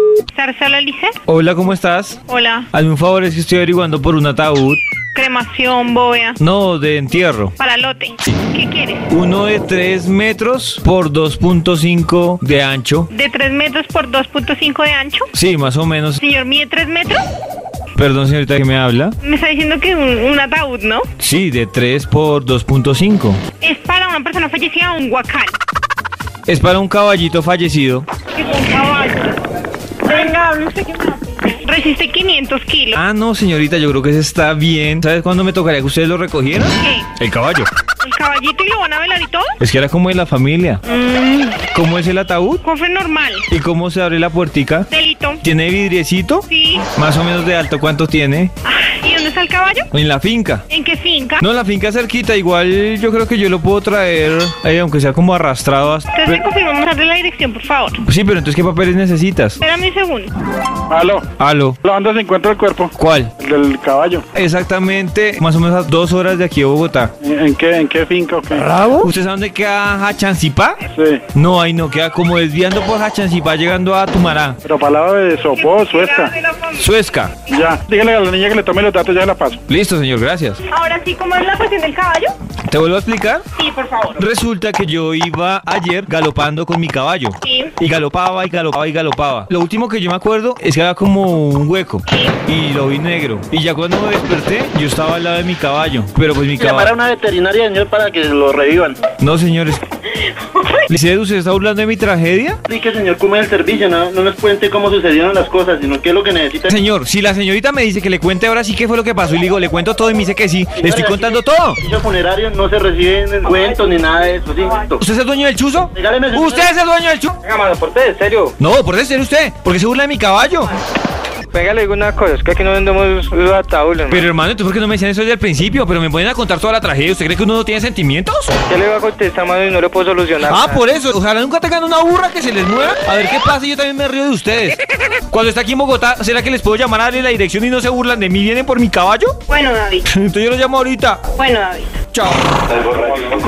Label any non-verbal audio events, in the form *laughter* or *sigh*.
Zarzuela Lice. Hola, ¿cómo estás? Hola. Hazme un favor, es que estoy averiguando por un ataúd. Cremación, bóveda. No, de entierro. Para lote. ¿Qué quieres? Uno de 3 metros por 2.5 de ancho. ¿De 3 metros por 2.5 de ancho? Sí, más o menos. Señor, ¿mide 3 metros? Perdón, señorita, que me habla. Me está diciendo que un, un ataúd, ¿no? Sí, de 3 por 2.5. Es para una persona fallecida un guacal. Es para un caballito fallecido. Que un caballo. Venga, hable usted que me Resiste 500 kilos. Ah, no, señorita, yo creo que ese está bien. ¿Sabes cuándo me tocaría que ustedes lo recogieran? ¿Qué? El caballo. ¿El caballito y lo van a velar y todo? Es que era como de la familia. Mm, ¿Cómo es el ataúd? cofre normal. ¿Y cómo se abre la puertica? Delito. ¿Tiene vidriecito? Sí. Más o menos de alto, ¿cuánto tiene? Ah, ¿Y dónde está el caballo? En la finca. ¿En qué finca? No, la finca es cerquita, igual yo creo que yo lo puedo traer, eh, aunque sea como arrastrado hasta... Entonces me Pero- confirmamos darle la dirección, por favor. sí, pero entonces ¿qué papeles necesitas? Espérame un segundo. Aló, Aló, ¿dónde se encuentra el cuerpo? ¿cuál? El Del caballo. Exactamente, más o menos a dos horas de aquí a Bogotá. ¿En qué, en qué finca o qué? ¿Usted sabe dónde queda Hachancipá? Sí, No, ahí no, queda como desviando por Hachancipá llegando a Tumará. pero palabra de sopó, suesta. Suezca. Ya, dígale a la niña que le tome los datos, ya la paso. Listo, señor, gracias. Ahora sí, ¿cómo es la cuestión del caballo? ¿Te vuelvo a explicar? Sí, por favor. Resulta que yo iba ayer galopando con mi caballo. Sí. Y galopaba y galopaba y galopaba. Lo último que yo me acuerdo es que era como un hueco. Y lo vi negro. Y ya cuando me desperté, yo estaba al lado de mi caballo. Pero pues mi llamar a caballo. una veterinaria, señor, para que lo revivan. No, señores. ¿Licedo, usted está hablando de mi tragedia? Explique, señor, cómo es el servicio, no, no nos cuente cómo sucedieron las cosas, sino qué es lo que necesita. Señor, si la señorita me dice que le cuente ahora sí qué fue lo que pasó y le digo, le cuento todo y me dice que sí, le estoy Señora, contando así que todo. el servicio funerario no se reciben cuentos ni nada de eso, sí, listo. ¿Usted es el dueño del chuzo? Regáleme, señor. ¿Usted es el dueño del chuzo? Venga, mano, por en serio. No, por eso es usted, porque se burla de mi caballo. Venga, le digo una cosa, es que aquí no vendemos los ataúdes, hermano. Pero hermano, ¿tú por qué no me decían eso desde el principio? Pero me ponen a contar toda la tragedia. ¿Usted cree que uno no tiene sentimientos? ¿Qué le voy a contestar, mano, y no lo puedo solucionar? Ah, por eso. Ojalá nunca tengan una burra que se les mueva. A ver qué pasa. Yo también me río de ustedes. Cuando está aquí en Bogotá, ¿será que les puedo llamar a darle la dirección y no se burlan de mí? ¿Vienen por mi caballo? *laughs* Bueno, David. Entonces yo los llamo ahorita. Bueno, David. Chao. Algo raro.